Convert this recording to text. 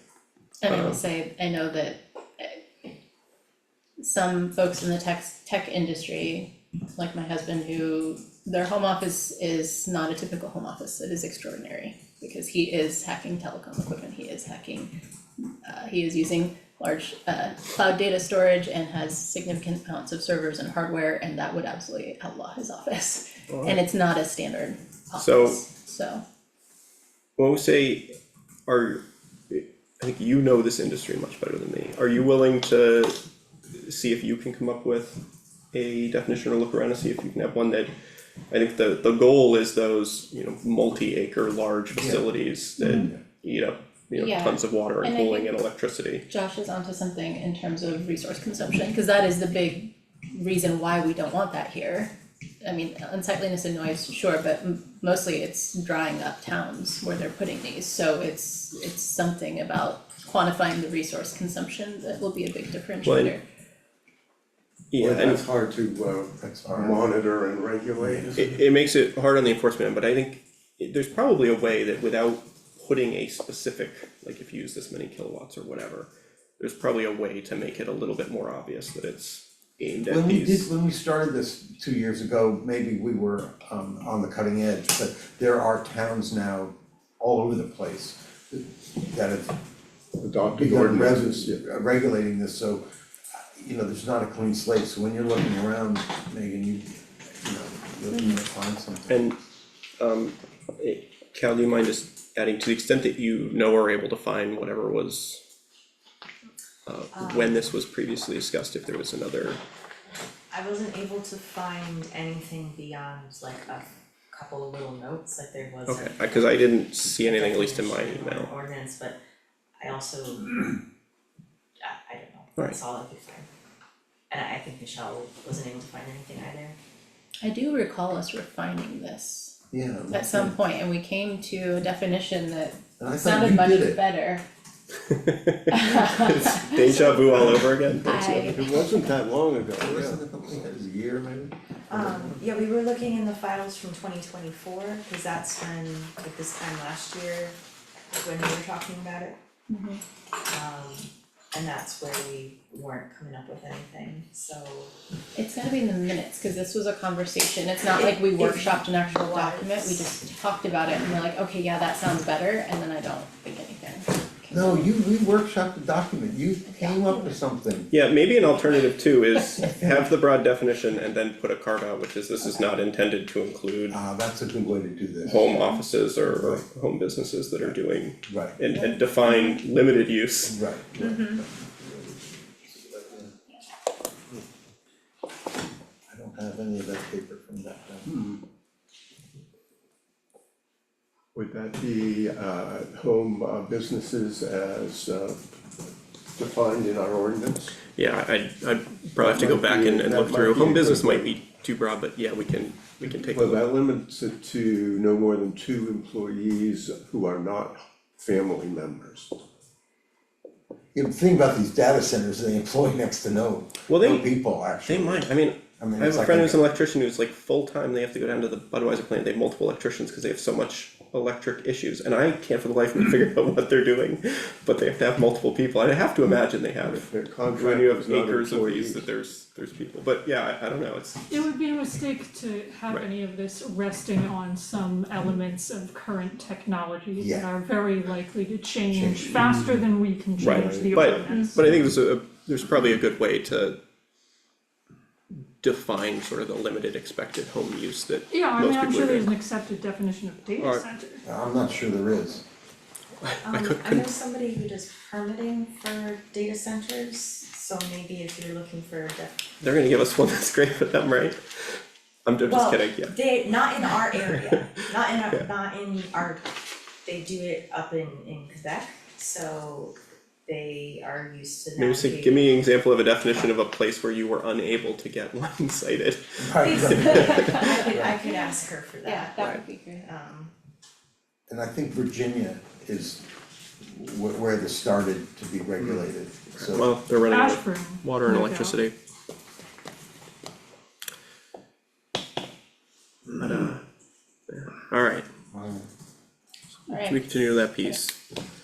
And I will say, I know that uh, some folks in the tech, tech industry, like my husband, who their home office is not a typical home office, it is extraordinary. Because he is hacking telecom equipment, he is hacking, uh, he is using large, uh, cloud data storage and has significant amounts of servers and hardware, and that would absolutely outlaw his office. And it's not a standard So- office, so, When we say, are, I think you know this industry much better than me, are you willing to see if you can come up with a definition or look around and see if you can have one that, I think the, the goal is those, you know, multi-acre large facilities that eat up, you know, Yeah. tons of water and And I cooling think- and electricity. Josh is onto something in terms of resource consumption, because that is the big reason why we don't want that here. I mean, unsightliness and noise, sure, but m- mostly it's drying up towns where they're putting these, so it's, it's something about quantifying the resource consumption that will be a big differentiator. Yeah, Well, and that's hard to That's uh hard. monitor and regulate. It, it makes it hard on the enforcement, end, but I think it- there's probably a way that without putting a specific, like if you use this many kilowatts or whatever, there's probably a way to make it a little bit more obvious that it's aimed at When we these. did, when we started this two years ago, maybe we were um on the cutting edge, but there are towns now all over the place that have Adopted begun ordinances. res- uh, regulating this, so uh, you know, there's not a clean slate, so when you're looking around, Megan, you you know, you'll you'll find something. And, um, eh, Cal, do you mind just adding, to the extent that you know or able to find whatever was uh, when this was previously discussed, if there was another, I wasn't able to find anything beyond like a couple of little notes, like there was okay, a I- cause I didn't see anything, at least in my definition or an email. ordinance, but I also I I don't know, Right. that's all I could find. And I I think Michelle wasn't able to find anything either. I do recall us refining this Yeah. at some point, and we came to a definition that And I thought sounded you much did it. better. It's Deja vu all over again? I- It wasn't that long ago, yeah. Wasn't it something that was a year maybe? Um, yeah, we were looking in the files from twenty twenty-four, cause that's when, like this time last year, when we were talking about it. Mhm. Um, and that's where we weren't coming up with anything, so. It's gotta be in the minutes, cause this was a conversation, it's not like we It- it workshopped an actual was. document, we just talked about it and we're like, okay, yeah, that sounds better, and then I don't think anything. came No, of it. you, we workshopped the document, you came up with something. Yeah, maybe an alternative too is have the broad definition and then put a carve out, which is this is not intended to include Ah, that's a good way to do this, home offices or or home businesses that are doing right, right, and and define limited use. right. I don't have any of that paper from that time. Would that be uh home uh, businesses as uh defined in our ordinance? Yeah, I I'd probably have to go back and and look through, home business might be too broad, but yeah, we can, we can take a Well, look. that limits it to no more than two employees who are not family members. You know, the thing about these data centers, they employ next to no, Well, no they- people They actually. might, I mean, I mean, I have it's a like friend a- who's an electrician who's like full-time, they have to go down to the Budweiser plant, they have multiple electricians because they have so much electric issues, and I can't for the life of me figure out what they're doing, but they have to have multiple people, and I have to imagine they have Their when you contract have is not acres of these, employees. that there's, there's people, but yeah, I, I don't know, it's, It would be a mistake to have Right. any of this resting on some elements of current technologies that Yeah. are very likely to Change. change faster than we can Right. change the But- ordinance. but I think there's a, there's probably a good way to define sort of the limited expected home use that Yeah, I mean, most I'm people sure are there's doing. an accepted definition of data Alright. center. I'm not sure there is. Um, could- I know somebody who does permitting for data centers, so maybe if you're looking for a def- They're gonna give us one that's great for them, right? I'm I'm just well, kidding, yeah, they, not in our area, not in Yeah. our, not in our, they do it up in in Quebec, so they are used to maybe navigating. say, give me an example of a definition of a place where you were unable to get one cited. Right, right. I could, I could ask her for Yeah, that, that would be great. um, And I think Virginia is where, where this started to be regulated, so. Well, they're running out of Ashburn, water and no doubt. electricity. But, uh, yeah. alright, um, can we Alright, continue that piece?